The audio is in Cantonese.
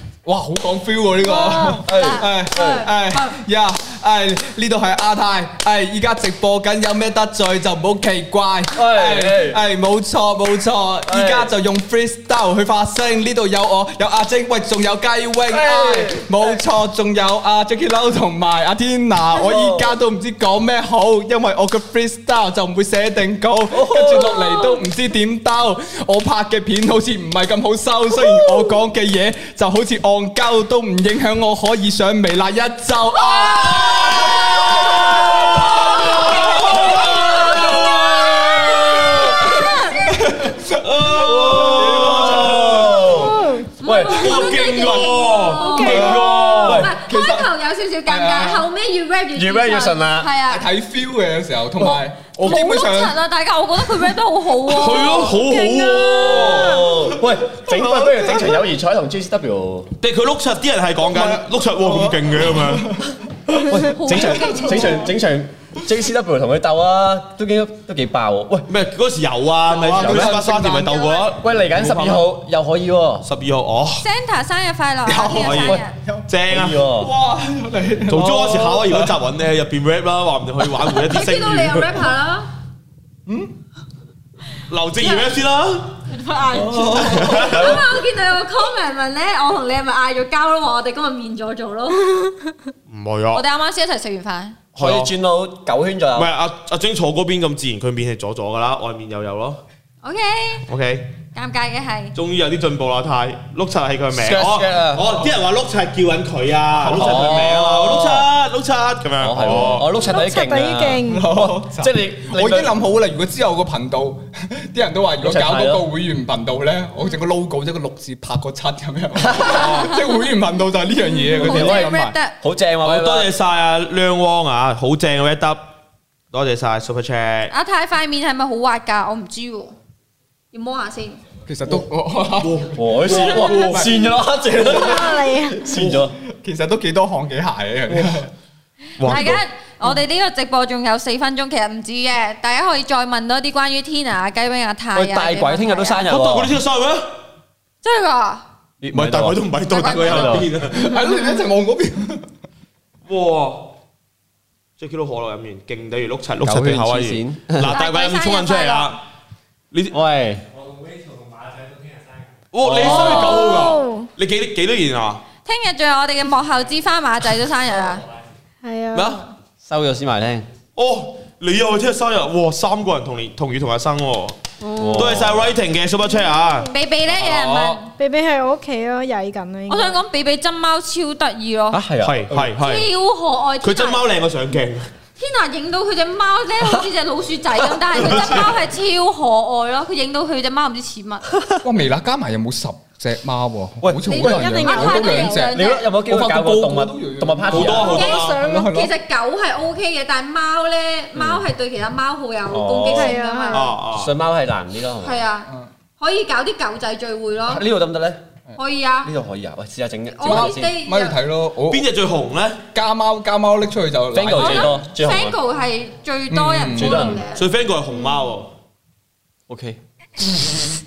哇，好講 feel 喎呢啊個。嗱誒誒誒哎呀！誒呢度係阿泰，誒依家直播緊，有咩得罪就唔好奇怪。誒哎誒冇錯冇錯，哎依家就用 freestyle 去發聲。呢度有我，有阿晶，喂仲有雞 wing，哎哎冇錯，仲有阿 Jackie Lau 同埋阿 Tina。我依家都唔知講咩好，因為我嘅 freestyle 就唔會寫定稿，跟住落嚟都唔知點兜。我拍嘅片好似唔係咁好收，雖然我講嘅嘢就好似戇鳩，都唔影響我可以上微辣一周。啊啊喂，哇勁勁喎！勁喎！唔係其實開頭有少少尷係啊尬，後尾越 rap 越越 rap 越順啦係啊，睇 feel 嘅時候，同埋我好基本碌上柒啊！大家，我覺得佢 rap 得好好係喎，咯，好好啊喎。哦喂，整喂不如整場友誼賽同 GCW，但係佢碌柒啲人係講緊碌柒喎咁勁嘅咁樣，喂，整場整場整場 JCW 同佢鬥啊，都幾都幾爆喎。喂 咩嗰時有啊，咪有啊嗰時沙沙田咪鬥過咯。喂，嚟緊十二號又可以喎，十二號哦， Santa 生日快樂， 夏天嘅生喂日。正啊可以！喎。哇！你做 j 嗰時夏啊威夷嗰集揾咧，入邊 rap 啦，話唔定可以挽回一 啲你聲知道你有啊譽。 rapper 啦， 劉靜怡 rap 先啦，哦 咁啊，我見到有個 comment 問咧，我同你係咪嗌咗交咯？話我哋今日面咗做咯，哦唔係啊我。哋啱啱先一齊食完可以轉到九圈左唔係右。阿阿晶坐嗰邊咁自然，佢面係左左噶啦，外面又有咯。飯，OK， OK，尷尬嘅係。終於有啲進步啦，太碌柒係佢名。 Skirt, skirt 哦，啊哦啲人話碌柒叫緊佢啊，碌柒佢名啊，碌柒哦碌柒咁樣。哦，係喎，哦，我碌柒底碌柒底 勁勁啊！即係你，我已經諗好啦，如果之後個頻道 啲人都話，如果搞嗰一齊睇個咯會員頻道咧，我整個 logo 即係個六字拍個七咁樣， 即係會員頻道就係呢樣嘢。佢好 哋可啊以正諗 rap 埋。得，好正好喎，多謝晒阿梁汪啊，好正嘅 red up，多謝晒 super chat。阿太塊面係咪好滑㗎？我唔知喎，要摸下先。其實都 我哇！佢線哇線咗啦，正 啊你啊！線咗。其實都幾多項幾鞋啊嘅。其實大家，嗯我哋呢個直播仲有四分鐘，其實唔止嘅，大家可以再問多啲關於 Tina 啊、雞 wing 啊、太啊。喂，大鬼聽日都生日我當佢啲喎，先生日咩？真係㗎？唔唔係，但係佢都唔喺度，大但鬼佢喺邊啊？係咯，你一直望嗰邊。 哇！即係幾多可樂飲完，勁到如碌柒碌柒狗對血口啊！黐 線嗱，大鬼咁衝緊出嚟啦！呢啲喂，哇，你生日九號㗎？哦，你幾幾多年啊？聽日仲有我哋嘅幕後之花馬仔都生日啊！係咩啊，啊？收咗先埋聽。哦，你又聽日生日，哇！三個人同年同月同日生喎，多謝晒 writing 嘅 super chat 啊！比比咧，有人問，比比喺我屋企咯，曳緊啊啦。應該我想講比比真貓超得意咯，啊，係啊，係係超係，可愛。佢真貓靚過上鏡，天啊！影到佢只貓咧，好似只老鼠仔咁，但係佢只貓係超可愛咯。佢影到佢只貓唔知似乜，哇！微辣加埋有冇十隻貓喎？喂好似好多人你都一定養有我都兩隻。你覺得有冇機會搞個動我發覺個物個都要動物 party 好多好好多啊！想係咯係咯其實狗係 O K 嘅，但係貓咧，貓係對其他貓好有攻擊性㗎啊嘛。啊！信貓係難啲咯，係係啊，可以搞啲狗仔聚會咯咪？，呢度得唔得咧？可以啊呢。度可以啊，喂，試下整整我貓先。哋咪要睇咯，我邊只最紅咧？加貓加貓拎出去就 Bingo 我最多諗最紅啊 Fango 係最多人嗯 follow 最多人嘅。所以 Fango 係紅貓喎。 OK，